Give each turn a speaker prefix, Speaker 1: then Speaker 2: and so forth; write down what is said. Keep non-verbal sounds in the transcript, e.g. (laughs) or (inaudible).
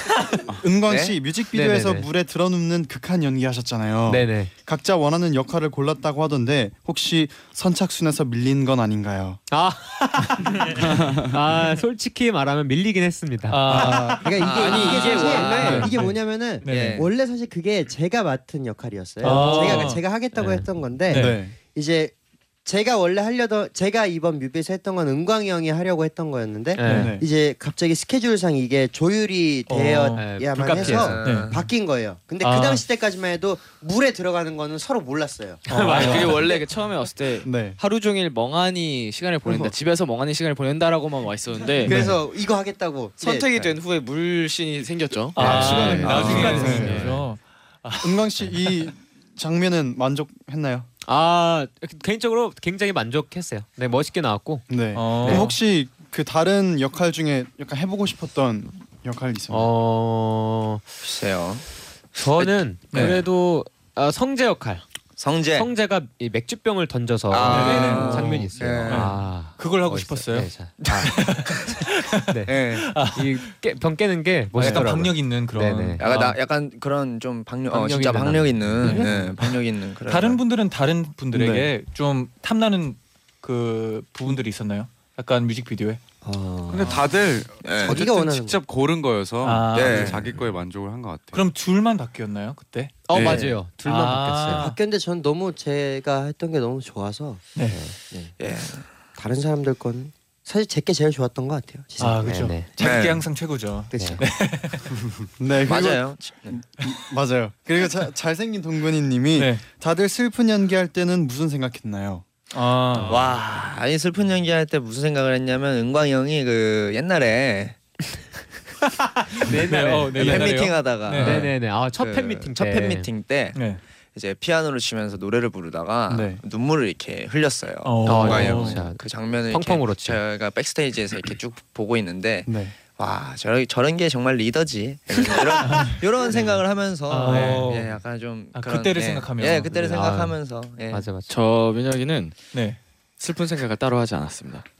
Speaker 1: 은광
Speaker 2: 네?
Speaker 1: 씨 뮤직비디오에서
Speaker 3: 네네네.
Speaker 1: 물에 들어눕는 극한 연기하셨잖아요.
Speaker 3: 네네.
Speaker 1: 각자 원하는 역할을 골랐다고 하던데 혹시 선착순에서 밀린 건 아닌가요?
Speaker 3: 아, 아 솔직히 말하면 밀리긴 했습니다.
Speaker 4: 아,
Speaker 5: 그러니까 이게
Speaker 6: 아니,
Speaker 5: 이게,
Speaker 6: 이게 뭐
Speaker 5: 사실
Speaker 3: 네.
Speaker 6: 원래-
Speaker 5: 이게 뭐냐면은
Speaker 4: 네.
Speaker 5: 원래 사실 그게 제가 맡은 역할이었어요.
Speaker 4: 아.
Speaker 5: 제가 제가 하겠다고
Speaker 3: 네.
Speaker 5: 했던 건데
Speaker 4: 네.
Speaker 5: 이제 제가 원래 하려던 제가 이번 뮤비에서 했던 건 은광이 형이 하려고 했던 거였는데
Speaker 3: 네.
Speaker 1: 네.
Speaker 5: 이제 갑자기 스케줄상 이게 조율이
Speaker 4: 어,
Speaker 5: 되어야만
Speaker 3: 네, 불가피해서.
Speaker 5: 해서
Speaker 4: 네.
Speaker 5: 바뀐 거예요. 근데
Speaker 4: 아.
Speaker 5: 그 당시 때까지만 해도 물에 들어가는 거는 서로 몰랐어요.
Speaker 6: (laughs) 맞아요. 그게 원래 그 처음에 왔을 때
Speaker 1: 네.
Speaker 6: 하루 종일 멍하니 시간을 보낸다. 집에서 멍하니 시간을 보낸다라고만 와 있었는데 네.
Speaker 5: 그래서 이거 하겠다고 네. 근데
Speaker 2: 예.
Speaker 6: 선택이 된 후에 물씬이 생겼죠.
Speaker 4: 아,
Speaker 1: 시간을
Speaker 4: 나중까지
Speaker 1: 아, 네.
Speaker 4: 쓰는 거죠.
Speaker 5: 아.
Speaker 1: 은광 씨 이 장면은 만족했나요?
Speaker 3: 아 개인적으로 굉장히 만족했어요. 네 멋있게 나왔고.
Speaker 1: 네.
Speaker 4: 어.
Speaker 1: 그럼 혹시 그 다른 역할 중에 약간 해보고 싶었던 역할이 있어요?
Speaker 3: 어
Speaker 2: 글쎄요.
Speaker 3: 저는
Speaker 4: 네.
Speaker 3: 그래도 아, 성재 역할.
Speaker 2: 성재.
Speaker 3: 성재가 이 맥주병을 던져서
Speaker 2: 아,
Speaker 3: 때리는
Speaker 2: 네.
Speaker 3: 장면이 있어요.
Speaker 2: 네.
Speaker 3: 아.
Speaker 4: 그걸 하고
Speaker 3: 멋있어요.
Speaker 4: 싶었어요.
Speaker 3: 네, 자, 아. (laughs) 네.
Speaker 2: 예.
Speaker 3: 이병 깨는 게
Speaker 4: 약간
Speaker 3: 멋있더라고요.
Speaker 4: 박력 있는 그런.
Speaker 3: 네네.
Speaker 2: 약간 나 약간 그런 좀 박력, 어,
Speaker 3: 박력이
Speaker 2: 진짜
Speaker 3: 되나?
Speaker 2: 박력 있는, 네, 박력 있는 그런. 네.
Speaker 4: 다른 분들은 다른 분들에게 좀 탐나는 그 부분들이 있었나요? 약간 뮤직비디오에.
Speaker 6: 아.
Speaker 7: 근데 다들
Speaker 2: 예.
Speaker 5: 자기가
Speaker 7: 어쨌든
Speaker 5: 네. 원하는
Speaker 7: 직접 고른 거여서
Speaker 4: 아.
Speaker 7: 네.
Speaker 2: 네.
Speaker 7: 자기 거에 만족을 한 것 같아요.
Speaker 4: 그럼 둘만 바뀌었나요 그때?
Speaker 3: 어
Speaker 7: 네.
Speaker 3: 맞아요. 둘만
Speaker 4: 아.
Speaker 3: 바뀌었어요.
Speaker 5: 바뀌었는데 전 너무 제가 했던 게 너무 좋아서
Speaker 4: 네.
Speaker 2: 예.
Speaker 5: 다른 사람들 건 사실 제게 제일 좋았던 것 같아요. 진짜.
Speaker 4: 아 그죠.
Speaker 5: 네, 네.
Speaker 4: 작게
Speaker 5: 네.
Speaker 4: 항상 최고죠.
Speaker 5: 그쵸.
Speaker 4: 네.
Speaker 1: (laughs) 네, 그리고-
Speaker 2: 맞아요.
Speaker 1: 맞아요. 그리고 자, 잘생긴 동근이님이
Speaker 4: 네.
Speaker 1: 다들 슬픈 연기할 때는 무슨 생각했나요?
Speaker 4: 아.
Speaker 2: 와 아니 슬픈 연기할 때 무슨 생각을 했냐면 은광이 형이 그
Speaker 3: (laughs)
Speaker 2: 옛날에
Speaker 3: 옛날에.
Speaker 2: 어,
Speaker 3: 네, 옛날에요?
Speaker 2: 팬미팅 하다가
Speaker 3: 네. 네네네. 아, 첫
Speaker 2: 그
Speaker 3: 팬미팅
Speaker 2: 첫
Speaker 3: 때.
Speaker 2: 팬미팅 때
Speaker 4: 네.
Speaker 2: 이제 피아노를 치면서 노래를 부르다가
Speaker 6: 네.
Speaker 2: 눈물을 이렇게 흘렸어요.
Speaker 3: 어.
Speaker 2: 은광이
Speaker 3: 아,
Speaker 2: 형이.
Speaker 3: 진짜
Speaker 2: 그 장면을
Speaker 3: 펑펑
Speaker 2: 이렇게 저희가 백스테이지에서 이렇게 쭉 보고 있는데
Speaker 1: 네.
Speaker 2: 와 저런 저런 게 정말 리더지 이런 이런 생각을 하면서 예, 예, 약간 좀
Speaker 6: 아,
Speaker 2: 그런,
Speaker 6: 그때를
Speaker 2: 예,
Speaker 6: 생각하면서.
Speaker 2: 예 그때를
Speaker 6: 아,
Speaker 2: 생각하면서 예.
Speaker 6: 저 민혁이는
Speaker 4: 네.
Speaker 6: 슬픈 생각을 따로 하지 않았습니다.